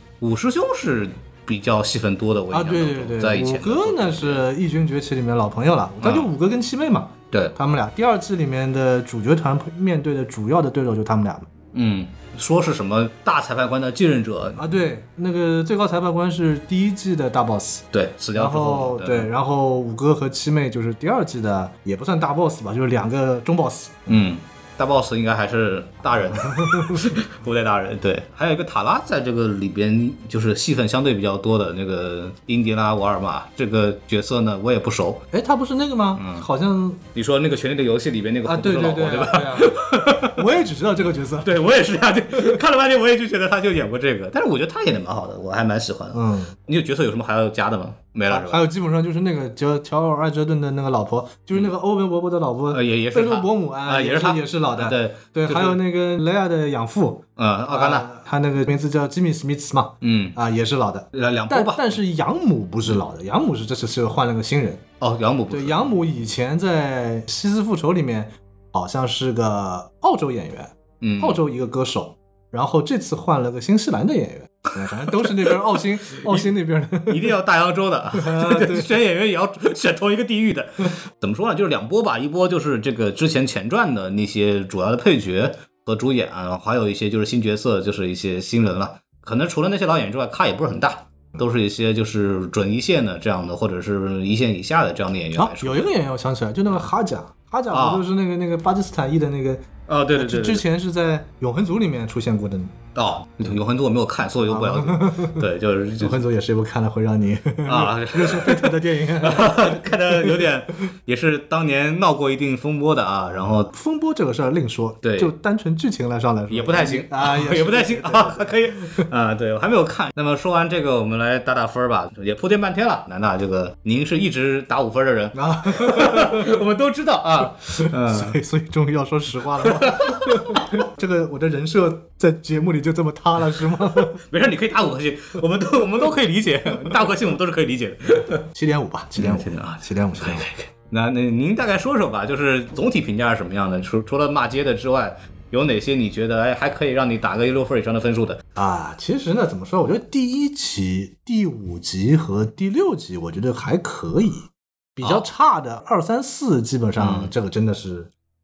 五师兄是比较戏份多的，我印啊！象对当对中，对，在以五前的作哥品呢是《异军崛起》里面的老朋友了，他就嗯五哥跟七妹嘛，对，他们俩第二季里面的主角团面对的主要的对手就他们俩嘛。嗯，说是什么大裁判官的继任者，啊，对，那个最高裁判官是第一季的大 boss，对，死掉然之后嗯后，对，然后五哥和七妹就是第二季的，也不算大 boss 吧，就是两个中 boss。嗯，大 boss 应该还是大人， 古代大人。 对，还有一个塔拉在这个里边就是戏份相对比较多的那个英迪拉·瓦尔玛这个角色呢，我也不熟。哎，他不是那个吗？好像你说那个《权力的游戏》里边那个啊，红色对嗯老对婆对对吧？啊，对啊我也只知道这个角 色。对我也是这样，就看了半天，我也就觉得他就演过这个，但是我觉得他演的蛮好的，我还蛮喜欢的。嗯，啊你有角色有什么还要加的吗？没了是吧？还有基本上就是那个乔乔尔艾哲顿的那个老婆，就是那个欧文伯伯的老婆，呃也也是贝洛他伯母啊，啊也也是他也是老的，对对，就是还有那个雷亚的养父，嗯，奥甘纳，啊，他那个名字叫吉米·史密斯嘛，嗯，啊，也是老的。两两波但吧。但是养母不是老的，养母是这次是换了个新人。哦，养母不对，是，养母以前在《西斯复仇》里面好像是个澳洲演员，嗯，澳洲一个歌手，然后这次换了个新西兰的演 员，对反正都是那边澳新澳新那边的。一定要大洋洲 的，啊对选演员也要 选同一个地域的。 怎么说呢？就是两波吧，一波就是这个之前前传的那些主要的配角和主演啊，还有一些就是新角色，就是一些新人了。可能除了那些老演员之外，咖也不是很大，都是一些就是准一线的这样的，或者是一线以下的这样的演员啊来，说。有一个演员我想起来，就那个哈贾，哈贾啊不就是那个那个巴基斯坦裔的那个，啊，对对对之之前是在《永恒族》里面出现过的。哦，永恒族我没有看，所以我就不了 解。对，就是《永恒族》也是一部看了会让你 啊，热血沸腾的电影。 看的有点也是当年闹过一定风波的啊，然后风波这个事儿另说，对就单纯剧情来上来说也不太行 啊，也是不太行啊，还可以啊，对我还没有看。那么说完这个，我们来打打分儿吧，也铺垫半天了。南大这个您是一直打五分的 人， 啊，我们都知道啊。嗯， 所以所以终于要说实话了 吗？这个我的人设在节目里就这么塌了是吗？没事，你可以打五颗星，我们都我们都可以理解， 大颗星我们都是可以理解的。七点五吧，七点五， 7.5啊七点五，七点五。那那您大概说说吧，就是总体评价是什么样的？除除了骂街的之外，有哪些你觉得哎还可以让你打个六分以上的分数的？啊，其实呢，怎么说？我觉得第一集、第五集和第六集，我觉得还可以。比较差的二三四，基本上嗯这个真的是，